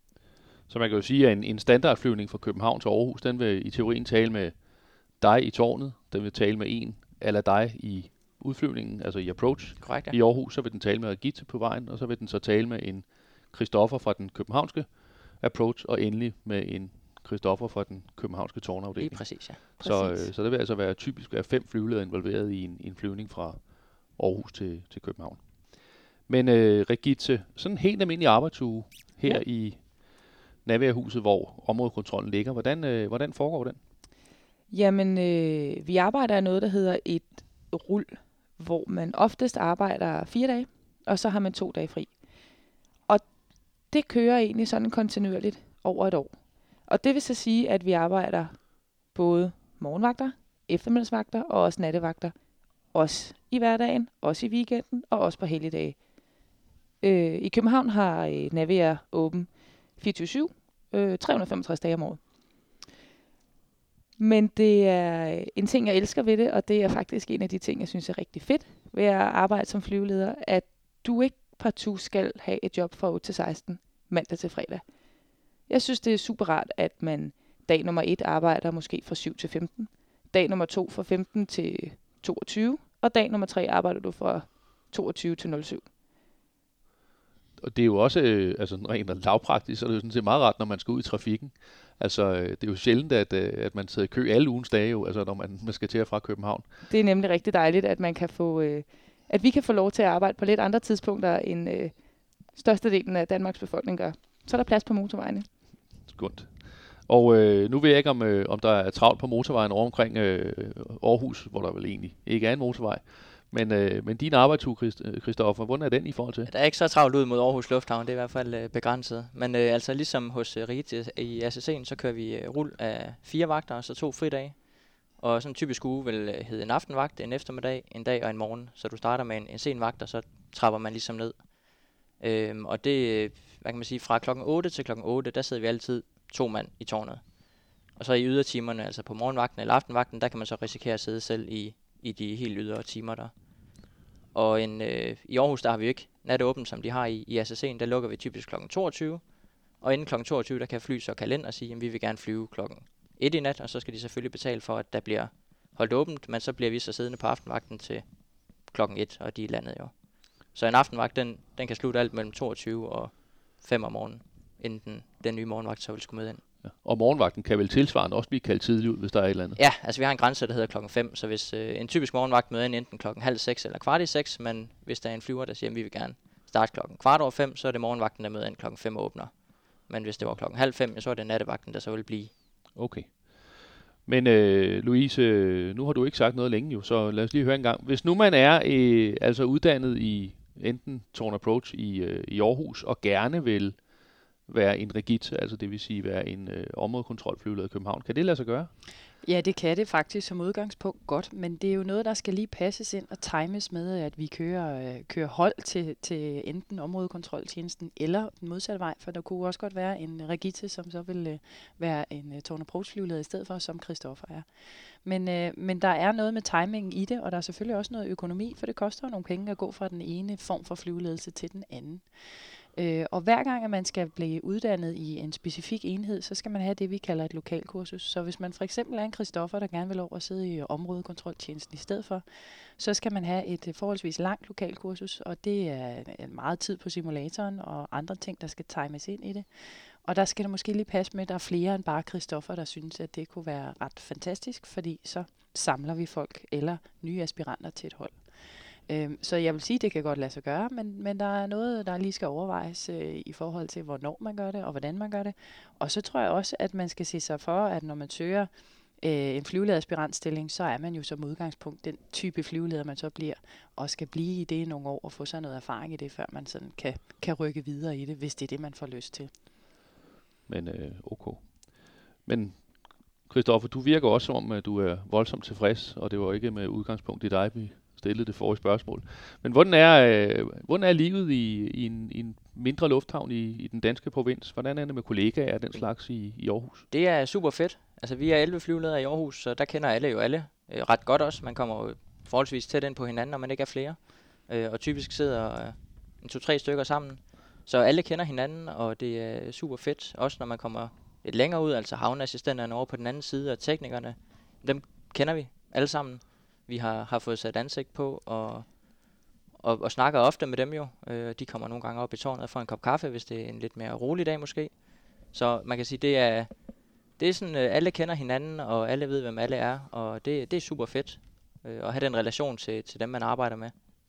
Så man kan jo sige, at en, en standardflyvning fra København til Aarhus, den vil i teorien tale med dig i tårnet, den vil tale med en eller dig i udflyvningen, altså i approach. Korrekt, ja. I Aarhus, så vil den tale med Regitte på vejen, og så vil den så tale med en Christoffer fra den københavnske approach, og endelig med en Christoffer fra den københavnske Lige tårnafdeling. præcis, ja. Så, Præcis. øh, så det vil altså være typisk være fem flyveledere involveret i en, en flyvning fra Aarhus til, til København. Men øh, Regitte, sådan en helt almindelig arbejdsuge her Ja. i Navia-huset, hvor områdekontrollen ligger. Hvordan, øh, hvordan foregår den? Jamen, øh, vi arbejder af noget, der hedder et rul, hvor man oftest arbejder fire dage, og så har man to dage fri. Og det kører egentlig sådan kontinuerligt over et år. Og det vil så sige, at vi arbejder både morgenvagter, eftermiddagsvagter og også nattevagter. Også i hverdagen, også i weekenden og også på helligdage. Øh, I København har øh, Navia åben 24-7, øh, 365 dage om året. Men det er øh, en ting, jeg elsker ved det, og det er faktisk en af de ting, jeg synes er rigtig fedt ved at arbejde som flyveleder, at du ikke partout skal have et job fra 8 til 16 mandag til fredag. Jeg synes, det er super rart, at man dag nummer 1 arbejder måske fra 7 til 15, dag nummer 2 fra 15 til 22, og dag nummer 3 arbejder du fra 22 til 07. Og det er jo også, øh, altså rent lavpraktisk, så er det jo sådan set meget rart, når man skal ud i trafikken. Altså, øh, det er jo sjældent, at, øh, at man sidder i kø alle ugens dage, jo, altså når man, man skal til og fra København. Det er nemlig rigtig dejligt, at man kan få, øh, at vi kan få lov til at arbejde på lidt andre tidspunkter, end øh, størstedelen af Danmarks befolkning gør. Så er der plads på motorvejene. Skønt. Og øh, nu ved jeg ikke, om, øh, om der er travlt på motorvejen over omkring øh, Aarhus, hvor der vel egentlig ikke er en motorvej. Men, øh, men din arbejdsuge, Kristoffer, øh, hvordan er den i forhold til? Der er ikke så travlt ud mod Aarhus Lufthavn, det er i hvert fald øh, begrænset. Men øh, altså ligesom hos øh, Rite i ACC'en, så kører vi øh, rul af fire vagter, så to fridage. Og sådan en typisk uge vil øh, hedde en aftenvagt, en eftermiddag, en dag og en morgen. Så du starter med en, en sen vagt, og så trapper man ligesom ned. Øhm, og det, øh, hvad kan man sige, fra klokken 8 til klokken 8, der sidder vi altid to mand i tårnet. Og så i ydertimerne, altså på morgenvagten eller aftenvagten, der kan man så risikere at sidde selv i, i de helt ydre timer der. Og en, øh, i Aarhus, der har vi jo ikke natåbent, som de har i, i SSC'en, Der lukker vi typisk kl. 22. Og inden kl. 22, der kan fly så kalender og sige, at vi vil gerne flyve klokken 1 i nat, og så skal de selvfølgelig betale for, at der bliver holdt åbent, men så bliver vi så siddende på aftenvagten til klokken 1, og de er landet jo. Så en aftenvagt, den, den kan slutte alt mellem 22 og 5 om morgenen, inden den, den nye morgenvagt så vil skulle med ind. Ja. Og morgenvagten kan vel tilsvarende også blive kaldt tidligt ud, hvis der er et eller andet. Ja, altså vi har en grænse, der hedder klokken 5, så hvis øh, en typisk morgenvagt møder ind enten klokken halv 6 eller kvart i 6, men hvis der er en flyver, der siger, at vi vil gerne starte klokken kvart over 5, så er det morgenvagten, der møder ind klokken 5 og åbner. Men hvis det var klokken halv 5, så er det nattevagten, der så vil blive. Okay. Men øh, Louise, nu har du ikke sagt noget længe jo, så lad os lige høre en gang. Hvis nu man er øh, altså uddannet i enten Torn Approach i, øh, i Aarhus og gerne vil være en regit, altså det vil sige være en øh, områdekontrolflyveleder i København, kan det lade sig gøre? Ja, det kan det faktisk som udgangspunkt godt, men det er jo noget, der skal lige passes ind og times med, at vi kører, øh, kører hold til, til enten områdekontroltjenesten eller den modsatte vej, for der kunne også godt være en Regite, som så vil øh, være en øh, uh, Approach-flyveleder i stedet for, som Christoffer er. Men, øh, men der er noget med timingen i det, og der er selvfølgelig også noget økonomi, for det koster jo nogle penge at gå fra den ene form for flyveledelse til den anden. Øh, og hver gang, at man skal blive uddannet i en specifik enhed, så skal man have det, vi kalder et lokalkursus. Så hvis man for eksempel er en Christoffer, der gerne vil over at sidde i områdekontroltjenesten i stedet for, så skal man have et øh, forholdsvis langt lokalkursus, og det er en meget tid på simulatoren og andre ting, der skal times ind i det. Og der skal det måske lige passe med, at der er flere end bare Christoffer, der synes, at det kunne være ret fantastisk, fordi så samler vi folk eller nye aspiranter til et hold. Øhm, så jeg vil sige, at det kan godt lade sig gøre, men, men der er noget, der lige skal overvejes øh, i forhold til, hvornår man gør det og hvordan man gør det. Og så tror jeg også, at man skal se sig for, at når man søger øh, en flyvelederaspirantstilling, så er man jo som udgangspunkt den type flyveleder, man så bliver, og skal blive i det i nogle år og få sig noget erfaring i det, før man sådan kan, kan rykke videre i det, hvis det er det, man får lyst til. Men øh, okay. Men Christoffer, du virker også som om, at du er voldsomt tilfreds, og det var ikke med udgangspunkt i dig, vi stillede det forrige spørgsmål. Men hvordan er, øh, hvordan er livet i, i, en, i en mindre lufthavn i, i den danske provins? Hvordan er det med kollegaer og den slags i, i Aarhus? Det er super fedt. Altså vi er 11 flyveledere i Aarhus, så der kender alle jo alle øh, ret godt også. Man kommer jo forholdsvis tæt ind på hinanden, når man ikke er flere. Øh, og typisk sidder øh, en to-tre stykker sammen. Så alle kender hinanden, og det er super fedt. Også når man kommer lidt længere ud, altså havneassistenterne over på den anden side, og teknikerne, dem kender vi alle sammen. Vi har, har fået sat ansigt på, og, og, og snakker ofte med dem jo. Øh, de kommer nogle gange op i tårnet for en kop kaffe, hvis det er en lidt mere rolig dag måske. Så man kan sige, det er, det er sådan, øh, alle kender hinanden, og alle ved, hvem alle er, og det, det er super fedt øh, at have den relation til, til dem, man arbejder med.